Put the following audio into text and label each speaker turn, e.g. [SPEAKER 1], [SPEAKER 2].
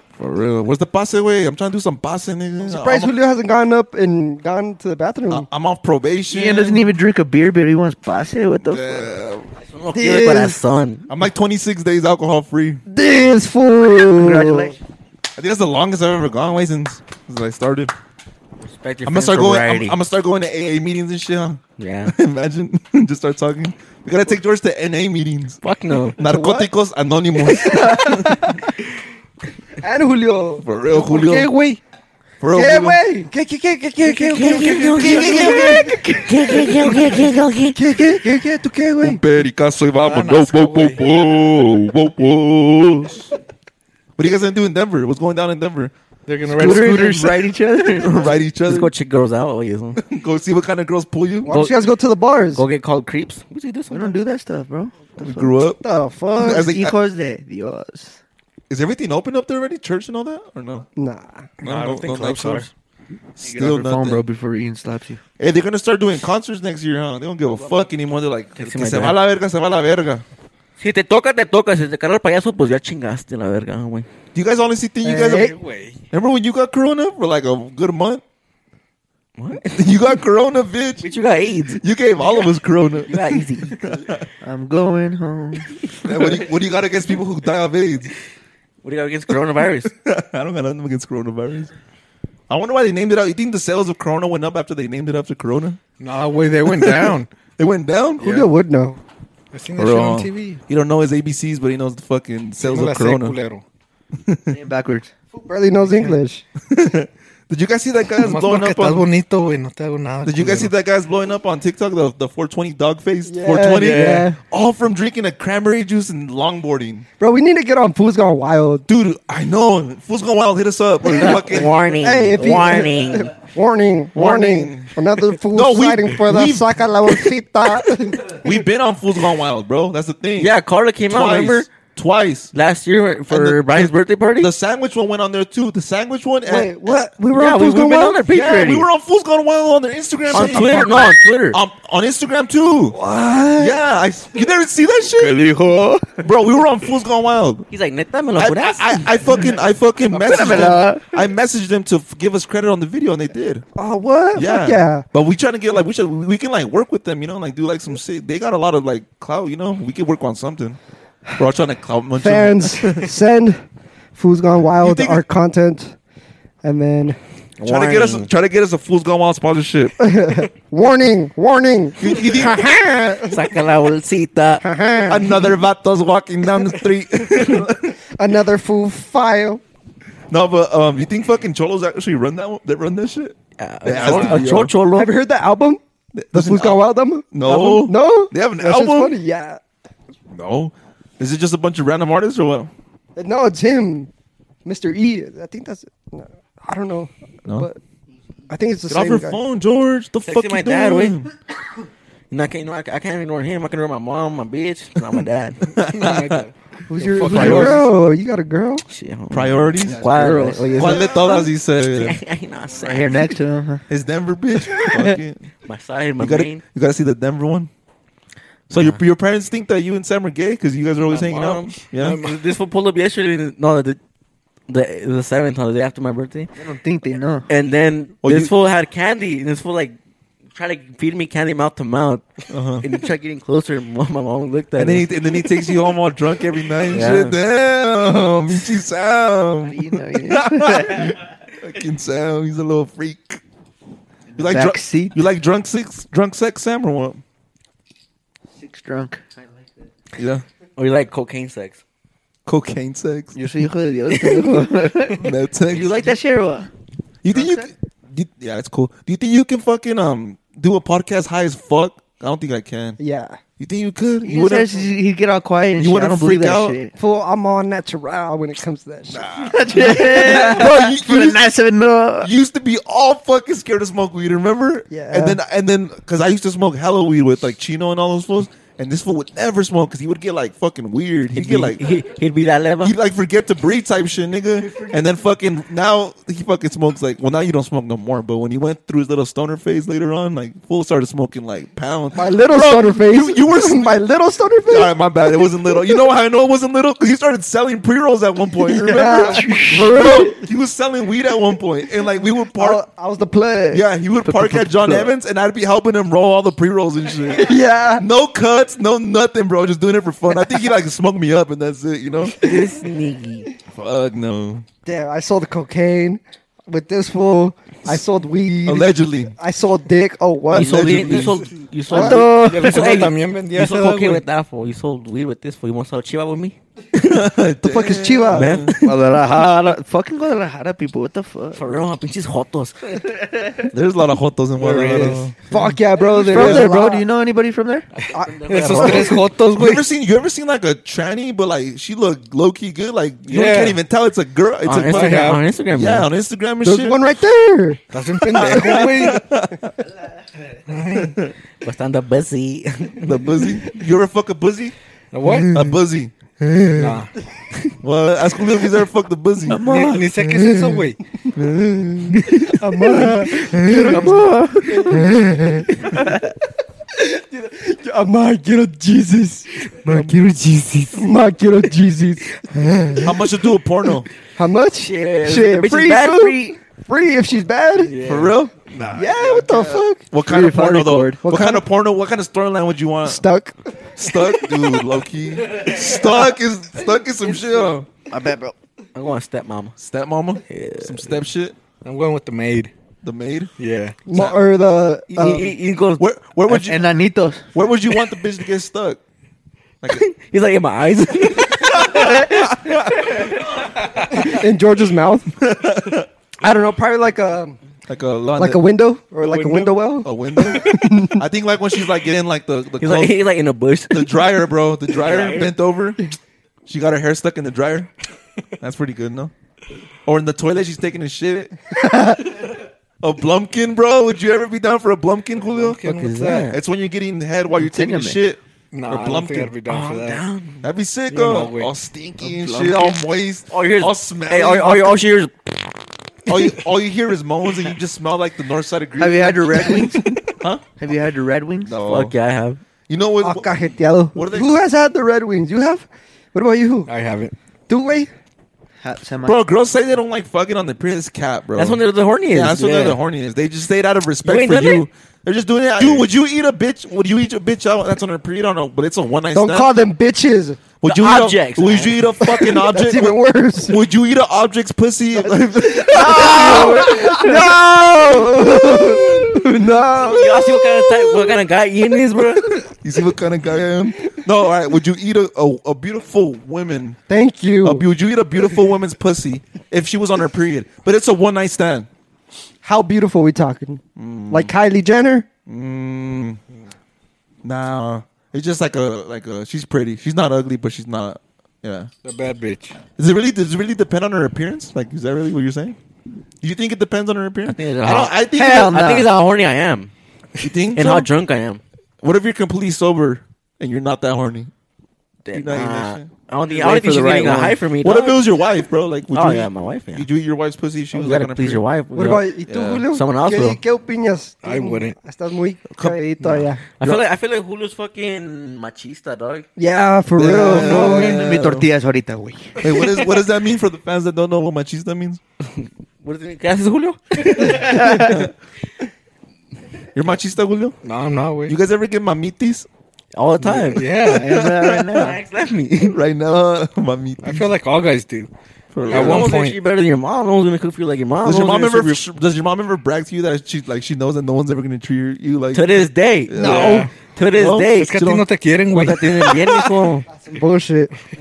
[SPEAKER 1] For real. Where's the passe way? I'm trying to do some passe. Nigga. I'm
[SPEAKER 2] Surprise,
[SPEAKER 1] I'm,
[SPEAKER 2] Julio hasn't gone up and gone to the bathroom.
[SPEAKER 1] I'm off probation.
[SPEAKER 3] Ian doesn't even drink a beer, but he wants pase. What the fuck?
[SPEAKER 1] Damn.
[SPEAKER 4] No quiero
[SPEAKER 2] Yes.
[SPEAKER 4] corazón.
[SPEAKER 1] I'm like 26 days alcohol free.
[SPEAKER 2] This fool.
[SPEAKER 3] Congratulations.
[SPEAKER 1] I think that's the longest I've ever gone away since since I started.
[SPEAKER 4] Respect your
[SPEAKER 1] I'm gonna start going. I'm,
[SPEAKER 4] sobriety.
[SPEAKER 1] I'm gonna start going to AA meetings and shit. Huh?
[SPEAKER 4] Yeah.
[SPEAKER 1] Imagine, just start talking. We gotta take George to NA meetings.
[SPEAKER 4] Fuck no.
[SPEAKER 1] Narcóticos Anónimos.
[SPEAKER 2] And Julio.
[SPEAKER 1] For real, Julio.
[SPEAKER 5] ¿Qué, güey?
[SPEAKER 1] For real,
[SPEAKER 2] ¿Qué,
[SPEAKER 1] we-
[SPEAKER 2] güey? ¿Qué, qué, qué, qué, qué, qué, qué, qué, qué, qué, qué, qué, tú qué,
[SPEAKER 1] Un
[SPEAKER 2] güey?
[SPEAKER 1] pericazo y vámonos.
[SPEAKER 5] Damasco,
[SPEAKER 1] Wo- wo-
[SPEAKER 5] güey.
[SPEAKER 1] wo- wo- wo- wo's. What are you guys gonna do in Denver? What's going down in Denver?
[SPEAKER 5] They're gonna ride scooters.
[SPEAKER 4] ride each other.
[SPEAKER 1] Ride each
[SPEAKER 4] Let's
[SPEAKER 1] other.
[SPEAKER 4] go check girls out. Oye, so.
[SPEAKER 1] Go see what kind of girls pull you.
[SPEAKER 2] Why don't you guys go to the bars?
[SPEAKER 4] Go get called creeps. We should do
[SPEAKER 3] We
[SPEAKER 4] something.
[SPEAKER 3] don't do that stuff, bro.
[SPEAKER 1] We grew up.
[SPEAKER 2] the fuck?
[SPEAKER 1] As they-
[SPEAKER 3] Hijos de Dios.
[SPEAKER 1] Is everything open up there already? Church and all that, or no?
[SPEAKER 2] Nah.
[SPEAKER 5] No, I don't think clubs
[SPEAKER 1] so.
[SPEAKER 5] are.
[SPEAKER 1] Still
[SPEAKER 3] Your phone,
[SPEAKER 1] nothing.
[SPEAKER 3] bro, before Ian slaps you.
[SPEAKER 1] Hey, they're gonna start doing concerts next year, huh? They don't give a fuck anymore. They're like, que
[SPEAKER 4] see my
[SPEAKER 1] se va
[SPEAKER 4] dad.
[SPEAKER 1] la verga, se va la verga.
[SPEAKER 4] Si te toca, te toca. Si te carga el payaso, pues ya chingaste la verga, ah, güey.
[SPEAKER 1] Do you guys honestly think you guys?
[SPEAKER 2] Hey.
[SPEAKER 5] Way.
[SPEAKER 1] Remember when you got corona for like a good month?
[SPEAKER 4] What?
[SPEAKER 1] You got corona, bitch.
[SPEAKER 4] Bitch, you got AIDS.
[SPEAKER 1] You gave all of us corona.
[SPEAKER 4] You got easy.
[SPEAKER 3] I'm going home.
[SPEAKER 1] Man, what, do you, what do you got against people who die of AIDS?
[SPEAKER 4] What do you got against coronavirus?
[SPEAKER 1] I don't got nothing against coronavirus. I wonder why they named it out. You think the sales of Corona went up after they named it after Corona?
[SPEAKER 5] Nah, way they went down.
[SPEAKER 1] It went down.
[SPEAKER 2] Julio would know.
[SPEAKER 5] I seen that shit on
[SPEAKER 1] Bro.
[SPEAKER 5] TV.
[SPEAKER 1] He don't know his ABCs, but he knows the fucking sales
[SPEAKER 5] Hola,
[SPEAKER 1] of
[SPEAKER 5] sé,
[SPEAKER 1] Corona.
[SPEAKER 5] culero.
[SPEAKER 3] Say it backwards.
[SPEAKER 2] Who barely knows English?
[SPEAKER 1] Did you guys see that guy that's
[SPEAKER 5] Nomás
[SPEAKER 1] blowing
[SPEAKER 5] porque
[SPEAKER 1] up
[SPEAKER 5] estás
[SPEAKER 1] on?
[SPEAKER 5] bonito, güey. No te hago nada.
[SPEAKER 1] Did you guys see
[SPEAKER 5] culero.
[SPEAKER 1] that guy's blowing up on TikTok? The, the 420 dog face,
[SPEAKER 2] Yeah,
[SPEAKER 1] 420,
[SPEAKER 2] yeah.
[SPEAKER 1] all from drinking a cranberry juice and longboarding.
[SPEAKER 2] Bro, we need to get on Pooh's Gone Wild.
[SPEAKER 1] Dude, I know. Fool's gonna wild. Hit us up. We're fucking-
[SPEAKER 4] Warning.
[SPEAKER 2] Hey, if you-
[SPEAKER 4] Warning.
[SPEAKER 2] Warning, warning.
[SPEAKER 1] Warning.
[SPEAKER 2] Another fool
[SPEAKER 1] No, we-
[SPEAKER 2] sliding for the
[SPEAKER 1] we-
[SPEAKER 2] saca la bolsita.
[SPEAKER 1] We've been on Fool's Gone Wild, bro. That's the thing.
[SPEAKER 4] yeah, Carla came out,
[SPEAKER 1] twice.
[SPEAKER 4] remember?
[SPEAKER 1] Twice.
[SPEAKER 4] Last year for
[SPEAKER 1] And the-
[SPEAKER 4] Brian's birthday party?
[SPEAKER 1] The sandwich one went on there too. The sandwich one. And,
[SPEAKER 2] Wait, what? We were
[SPEAKER 4] yeah,
[SPEAKER 2] on
[SPEAKER 4] we,
[SPEAKER 2] Pooh's
[SPEAKER 4] we've
[SPEAKER 2] Gone
[SPEAKER 4] been on
[SPEAKER 2] Wild?
[SPEAKER 4] their page
[SPEAKER 1] Yeah,
[SPEAKER 4] already.
[SPEAKER 1] we were on Fool's Gone Wild on their Instagram.
[SPEAKER 4] on
[SPEAKER 1] page.
[SPEAKER 4] Twitter. No, on Twitter.
[SPEAKER 1] Um, on Instagram too. Yeah, I, you never see that shit, bro. We were on Fool's Gone Wild.
[SPEAKER 4] He's like, neta, me lo
[SPEAKER 1] I,
[SPEAKER 4] curas?
[SPEAKER 1] I, I fucking I fucking messaged them. I messaged them to f- give us credit on the video, and they did.
[SPEAKER 2] Oh, what?
[SPEAKER 1] Yeah,
[SPEAKER 2] Fuck yeah.
[SPEAKER 1] But we trying to get like we should we can like work with them, you know, like do like some shit. They got a lot of like clout, you know. We could work on something. We're all trying to clout munch. them.
[SPEAKER 2] Fans, send Fool's Gone
[SPEAKER 1] You
[SPEAKER 2] Wild
[SPEAKER 1] think-
[SPEAKER 2] our content. And then,
[SPEAKER 1] Try to get us try to get us a Fool's Gone Wild sponsorship.
[SPEAKER 2] warning, warning.
[SPEAKER 1] You- you think-
[SPEAKER 4] Saca la bolsita.
[SPEAKER 1] another vato's walking down the street.
[SPEAKER 2] Another fool file.
[SPEAKER 1] no, but um, you think fucking cholos actually run that? one- They run that shit?
[SPEAKER 4] Yeah,
[SPEAKER 1] They
[SPEAKER 4] a
[SPEAKER 1] have to
[SPEAKER 4] chol- a
[SPEAKER 1] be,
[SPEAKER 4] chol-
[SPEAKER 1] yo.
[SPEAKER 4] cholo.
[SPEAKER 2] Have you heard that album? The
[SPEAKER 1] There's an
[SPEAKER 2] Fool's Gone
[SPEAKER 1] al-
[SPEAKER 2] Wild album?
[SPEAKER 1] No.
[SPEAKER 2] Album? No?
[SPEAKER 1] They have an
[SPEAKER 2] That shit's
[SPEAKER 1] album?
[SPEAKER 2] funny, Yeah.
[SPEAKER 1] No, is it just a bunch of random artists or what?
[SPEAKER 2] No, it's him, Mr. E. I think that's. No, I don't know.
[SPEAKER 1] No?
[SPEAKER 2] But I think it's the
[SPEAKER 1] Get off
[SPEAKER 2] same
[SPEAKER 1] your
[SPEAKER 2] guy.
[SPEAKER 1] phone, George. The fuck
[SPEAKER 4] Texting
[SPEAKER 1] you
[SPEAKER 4] my dad,
[SPEAKER 1] doing?
[SPEAKER 4] wait. And I can't, you know, I, I can't ignore him. I can ignore my mom, my bitch, not my dad.
[SPEAKER 2] Who's your, who's your
[SPEAKER 1] priorities.
[SPEAKER 2] girl? You got a girl?
[SPEAKER 4] Shit, homie.
[SPEAKER 1] Priorities.
[SPEAKER 4] ¿Cuál? Oye,
[SPEAKER 1] Juan
[SPEAKER 4] esa-
[SPEAKER 1] de todas he said.
[SPEAKER 4] Ay, no sé.
[SPEAKER 3] Right here next to him. huh?
[SPEAKER 1] It's Denver, bitch. Fuck it.
[SPEAKER 4] My side, my
[SPEAKER 1] You gotta,
[SPEAKER 4] main.
[SPEAKER 1] you gotta see the Denver one. So your your parents think that you and Sam are gay because you guys are always hanging
[SPEAKER 4] mom.
[SPEAKER 1] out. Yeah.
[SPEAKER 4] My- This fool pulled up yesterday. No, the the the seventh, the day after my birthday.
[SPEAKER 3] I don't think they know.
[SPEAKER 4] And then
[SPEAKER 1] Oh,
[SPEAKER 4] this
[SPEAKER 1] you-
[SPEAKER 4] fool had candy, and this fool like tried to feed me candy mouth to mouth, and he tried getting closer. And my my mom looked
[SPEAKER 1] Uh-huh.
[SPEAKER 4] at
[SPEAKER 1] And then
[SPEAKER 4] me.
[SPEAKER 1] he and then he takes you home all drunk every night. And
[SPEAKER 4] Yeah.
[SPEAKER 1] shit. Damn, Michi Sam,
[SPEAKER 3] You know, yeah.
[SPEAKER 1] fucking Sam, he's a little freak. You like drunk?
[SPEAKER 3] Backseat.
[SPEAKER 1] You like drunk sex? Drunk sex, Sam, or what?
[SPEAKER 3] Six drunk.
[SPEAKER 1] Yeah,
[SPEAKER 4] Or you like cocaine sex?
[SPEAKER 1] cocaine sex,
[SPEAKER 3] Yo soy hijo de Dios. pendejo.
[SPEAKER 1] meth sex.
[SPEAKER 3] you like that shit or what?
[SPEAKER 1] You think you, you? Yeah, that's cool. Do you think you can fucking um do a podcast high as fuck? I don't think I can.
[SPEAKER 2] Yeah.
[SPEAKER 1] You think you could?
[SPEAKER 3] He says he'd get all quiet and
[SPEAKER 1] You
[SPEAKER 3] shit.
[SPEAKER 1] wouldn't
[SPEAKER 3] I don't believe
[SPEAKER 1] freak
[SPEAKER 3] that
[SPEAKER 1] out?
[SPEAKER 3] shit.
[SPEAKER 2] Fool, I'm all natural when it comes to that shit.
[SPEAKER 1] Bro, you-
[SPEAKER 3] For
[SPEAKER 1] you
[SPEAKER 3] the
[SPEAKER 1] just-
[SPEAKER 3] night seven, no.
[SPEAKER 1] You used to be all fucking scared to smoke weed, remember?
[SPEAKER 2] Yeah.
[SPEAKER 1] And then and then because I used to smoke hella weed with like Chino and all those fools, and this fool would never smoke because he would get like fucking weird. He'd
[SPEAKER 4] He'd be
[SPEAKER 1] get like
[SPEAKER 4] like he, he'd be that level.
[SPEAKER 1] he'd like forget to breathe type shit, nigga. And then fucking now he fucking smokes like well now you don't smoke no more, but when he went through his little stoner phase later on, like fool started smoking like pounds.
[SPEAKER 2] My little
[SPEAKER 1] Bro,
[SPEAKER 2] stoner face.
[SPEAKER 1] You, you were
[SPEAKER 2] my little stoner face.
[SPEAKER 1] all right, my bad. It wasn't little. You know how I know it wasn't little? Because you started selling pre rolls at one point. Remember? Bro, he was selling weed at one point, and like we would
[SPEAKER 2] I,
[SPEAKER 1] park.
[SPEAKER 2] wa- I was the play.
[SPEAKER 1] Yeah, he would park at John Evans, and I'd be helping him roll all the pre rolls and shit.
[SPEAKER 2] Yeah.
[SPEAKER 1] No cuts, no nothing, bro. Just doing it for fun. I think he like smoked me up, and that's it. You know?
[SPEAKER 4] this nigga.
[SPEAKER 1] Fuck no.
[SPEAKER 2] Damn, I sold cocaine with this fool. I sold weed.
[SPEAKER 1] Allegedly,
[SPEAKER 2] I sold dick. Oh, what?
[SPEAKER 4] You sold
[SPEAKER 1] Allegedly.
[SPEAKER 4] weed. You sold. You sold.
[SPEAKER 2] What the-
[SPEAKER 4] You sold,
[SPEAKER 5] también vendía
[SPEAKER 4] you
[SPEAKER 5] esa
[SPEAKER 4] sold
[SPEAKER 5] edad,
[SPEAKER 4] cocaine
[SPEAKER 5] güey.
[SPEAKER 4] with that fool. You sold weed with this fool. You want to sell chiva with me?
[SPEAKER 2] the fuck is Chiva?
[SPEAKER 4] Man,
[SPEAKER 3] Guadalajara. Fucking Guadalajara people. What the fuck?
[SPEAKER 4] for real, pinches jotos.
[SPEAKER 1] There's a lot of jotos in Guadalajara.
[SPEAKER 5] is.
[SPEAKER 2] Fuck yeah, bro.
[SPEAKER 3] From
[SPEAKER 2] there is
[SPEAKER 3] there,
[SPEAKER 2] a
[SPEAKER 3] bro.
[SPEAKER 2] lot.
[SPEAKER 3] Do you know anybody from there?
[SPEAKER 5] Esos tres jotos,
[SPEAKER 1] You
[SPEAKER 5] güey.
[SPEAKER 1] ever seen you ever seen like a tranny, but like she look low key good, like you
[SPEAKER 5] Yeah.
[SPEAKER 1] can't even tell it's a girl. It's
[SPEAKER 4] On
[SPEAKER 1] a
[SPEAKER 5] fucking
[SPEAKER 4] Instagram,
[SPEAKER 5] app.
[SPEAKER 4] on Instagram,
[SPEAKER 1] yeah,
[SPEAKER 4] man.
[SPEAKER 1] on Instagram and
[SPEAKER 2] There's
[SPEAKER 1] shit.
[SPEAKER 2] one right there.
[SPEAKER 5] Estás un pendejo, güey.
[SPEAKER 4] Bastante busy.
[SPEAKER 1] The buzzy. You ever fuck a buzzy?
[SPEAKER 5] What?
[SPEAKER 1] A buzzy.
[SPEAKER 5] Nah.
[SPEAKER 1] Well, ask him if he's ever fucked a buzzy.
[SPEAKER 5] Ni, ni sé qué es eso, güey.
[SPEAKER 2] My kid of Jesus. My kid of Jesus. My kid of Jesus.
[SPEAKER 1] How much to do a porno?
[SPEAKER 2] How much?
[SPEAKER 4] Shit,
[SPEAKER 2] Shit,
[SPEAKER 4] bitch,
[SPEAKER 2] free,
[SPEAKER 4] bad
[SPEAKER 2] food? free.
[SPEAKER 4] free.
[SPEAKER 2] if she's bad. Yeah,
[SPEAKER 1] For real?
[SPEAKER 2] what the fuck?
[SPEAKER 1] What kind of porno though? What,
[SPEAKER 2] What
[SPEAKER 1] kind
[SPEAKER 2] kind
[SPEAKER 1] of porno? What kind of storyline would you want?
[SPEAKER 2] Stuck.
[SPEAKER 1] Stuck, dude. Low key. Stuck is stuck is some shit. huh?
[SPEAKER 3] I bet, bro.
[SPEAKER 4] I'm going stepmama.
[SPEAKER 1] Stepmama. Some step shit.
[SPEAKER 5] I'm going with the maid.
[SPEAKER 1] The maid.
[SPEAKER 5] Yeah.
[SPEAKER 2] Mo- or the
[SPEAKER 4] He-
[SPEAKER 1] Oh.
[SPEAKER 2] uh,
[SPEAKER 4] he, he goes,
[SPEAKER 1] Where where would you
[SPEAKER 3] Enanitos.
[SPEAKER 1] where would you want the bitch to get stuck? Like
[SPEAKER 4] he's like in my eyes.
[SPEAKER 2] in George's mouth. I don't know, probably like a
[SPEAKER 1] like a lawn-
[SPEAKER 2] like a window or like a window well.
[SPEAKER 1] a window. I think like when she's like getting like the the,
[SPEAKER 4] he's like
[SPEAKER 1] clothes-
[SPEAKER 4] he's like in a bush.
[SPEAKER 1] the dryer, bro. The dryer bent over. She got her hair stuck in the dryer. That's pretty good, no? Or in the toilet, she's taking a shit. a blumpkin, bro. Would you ever be down for a blumpkin, Julio?
[SPEAKER 5] What's
[SPEAKER 4] that?
[SPEAKER 1] It's when you're getting head while you're taking a
[SPEAKER 3] Cinnamon.
[SPEAKER 1] shit.
[SPEAKER 5] Nah,
[SPEAKER 1] Or
[SPEAKER 5] I don't think
[SPEAKER 1] Blumpkin.
[SPEAKER 5] I'd be down for
[SPEAKER 4] Oh,
[SPEAKER 5] that.
[SPEAKER 4] damn.
[SPEAKER 1] That'd be sick,
[SPEAKER 5] You don't
[SPEAKER 1] oh.
[SPEAKER 5] know, wait.
[SPEAKER 1] all stinky and shit, all moist,
[SPEAKER 4] All you hear is-
[SPEAKER 1] all smelly.
[SPEAKER 4] Hey, all, all, all, she hears,
[SPEAKER 1] all, you, all you hear is moans, and you just smell like the north side of
[SPEAKER 3] Have
[SPEAKER 1] Greece.
[SPEAKER 3] you had your Red Wings?
[SPEAKER 1] Huh?
[SPEAKER 3] Have you had your Red Wings?
[SPEAKER 1] No.
[SPEAKER 4] fuck yeah, I have.
[SPEAKER 1] You know what?
[SPEAKER 2] Ah,
[SPEAKER 4] Oh,
[SPEAKER 2] cajeteado.
[SPEAKER 1] What are they-
[SPEAKER 2] Who has had the Red Wings? You have? What about you?
[SPEAKER 5] I haven't.
[SPEAKER 2] Do we?
[SPEAKER 3] Ha- semi-
[SPEAKER 1] Bro, girls say they don't like fucking on the appearance cap, bro.
[SPEAKER 4] That's when they're the horniest.
[SPEAKER 1] Yeah, that's what
[SPEAKER 4] yeah.
[SPEAKER 1] they're the horniest. They just say it out of respect
[SPEAKER 4] You ain't
[SPEAKER 1] for
[SPEAKER 4] done
[SPEAKER 1] you.
[SPEAKER 4] it?
[SPEAKER 1] They're just doing it. Dude, would you eat a bitch? Would you eat your bitch out? That's on her period. I don't know, but it's a one night
[SPEAKER 2] Don't
[SPEAKER 1] stand.
[SPEAKER 2] call them bitches.
[SPEAKER 1] would
[SPEAKER 4] The
[SPEAKER 1] you eat
[SPEAKER 4] objects,
[SPEAKER 1] A, would
[SPEAKER 4] man.
[SPEAKER 1] you eat a fucking
[SPEAKER 2] That's
[SPEAKER 1] object?
[SPEAKER 2] even
[SPEAKER 1] would,
[SPEAKER 2] worse.
[SPEAKER 1] would you eat an object's pussy?
[SPEAKER 2] no.
[SPEAKER 4] Y'all see what kind of type, what kind of guy Ian is, bro?
[SPEAKER 1] you see what kind of guy I am? No, all right. Would you eat a, a, a beautiful woman?
[SPEAKER 2] Thank you.
[SPEAKER 1] A, be- would you eat a beautiful woman's pussy if she was on her period? But it's a one night stand.
[SPEAKER 2] How beautiful we talking? Like Kylie Jenner?
[SPEAKER 1] Nah, it's just like a like a. She's pretty. She's not ugly, but she's not. Yeah.
[SPEAKER 5] The bad bitch.
[SPEAKER 1] Does it really does it really depend on her appearance? Like, is that really what you're saying? Do you think it depends on her appearance? I
[SPEAKER 4] think it-
[SPEAKER 1] don't. I think.
[SPEAKER 3] Hell
[SPEAKER 4] I
[SPEAKER 3] Nah.
[SPEAKER 4] think it's how horny I am
[SPEAKER 1] You think?
[SPEAKER 4] and
[SPEAKER 1] so?
[SPEAKER 4] how drunk I am.
[SPEAKER 1] What if you're completely sober and you're not that horny?
[SPEAKER 4] Damn,
[SPEAKER 1] know, you
[SPEAKER 4] nah.
[SPEAKER 1] know shit.
[SPEAKER 4] I don't think,
[SPEAKER 3] You
[SPEAKER 4] I don't
[SPEAKER 3] wait
[SPEAKER 4] think
[SPEAKER 3] for
[SPEAKER 4] she's
[SPEAKER 3] the
[SPEAKER 4] getting
[SPEAKER 3] right
[SPEAKER 4] a high
[SPEAKER 3] one.
[SPEAKER 4] for me.
[SPEAKER 1] What
[SPEAKER 4] dog.
[SPEAKER 1] if it was your wife, bro? Like, would
[SPEAKER 4] Oh
[SPEAKER 1] you
[SPEAKER 4] yeah,
[SPEAKER 1] eat,
[SPEAKER 4] my wife. Yeah,
[SPEAKER 1] Would you eat your wife's pussy if she
[SPEAKER 4] you
[SPEAKER 1] was like
[SPEAKER 4] gotta
[SPEAKER 1] on a
[SPEAKER 4] please
[SPEAKER 1] period?
[SPEAKER 4] your wife. bro.
[SPEAKER 2] What about y tú,
[SPEAKER 1] Yeah.
[SPEAKER 2] Julio?
[SPEAKER 4] Someone else
[SPEAKER 2] ¿Qué,
[SPEAKER 4] will.
[SPEAKER 2] ¿Qué opinas?
[SPEAKER 5] I wouldn't.
[SPEAKER 2] Estás muy calladito allá.
[SPEAKER 4] I feel like I feel like Julio's fucking machista, dog.
[SPEAKER 2] Yeah, for
[SPEAKER 1] Yeah.
[SPEAKER 2] real.
[SPEAKER 3] No,
[SPEAKER 2] bro.
[SPEAKER 3] mi tortillas ahorita, güey.
[SPEAKER 1] Wait, what, is, what does that mean for the fans that don't know what machista means?
[SPEAKER 4] What is it? ¿Qué haces, Julio?
[SPEAKER 1] You're machista, Julio.
[SPEAKER 5] No, I'm not,
[SPEAKER 1] You
[SPEAKER 5] güey.
[SPEAKER 1] guys ever get mamitis
[SPEAKER 4] All the time.
[SPEAKER 5] Yeah.
[SPEAKER 4] My ex left me.
[SPEAKER 1] right now?
[SPEAKER 5] I
[SPEAKER 1] Mamitis.
[SPEAKER 5] feel like all guys do.
[SPEAKER 1] For real.
[SPEAKER 5] At one
[SPEAKER 4] Someone said
[SPEAKER 5] point-
[SPEAKER 4] she better than your mom. No one's gonna cook for you like your mom.
[SPEAKER 1] Does
[SPEAKER 4] No
[SPEAKER 1] your
[SPEAKER 4] one's
[SPEAKER 1] mom
[SPEAKER 4] gonna
[SPEAKER 1] ever?
[SPEAKER 4] serve you-
[SPEAKER 1] Does your mom ever brag to you that she like she knows that no one's ever gonna treat you like?
[SPEAKER 4] to this day?
[SPEAKER 5] No.
[SPEAKER 4] To this
[SPEAKER 1] No.
[SPEAKER 4] day.
[SPEAKER 5] Es que a ti no te quieren, güey.
[SPEAKER 4] Tienen bien, hijo.
[SPEAKER 2] Bullshit.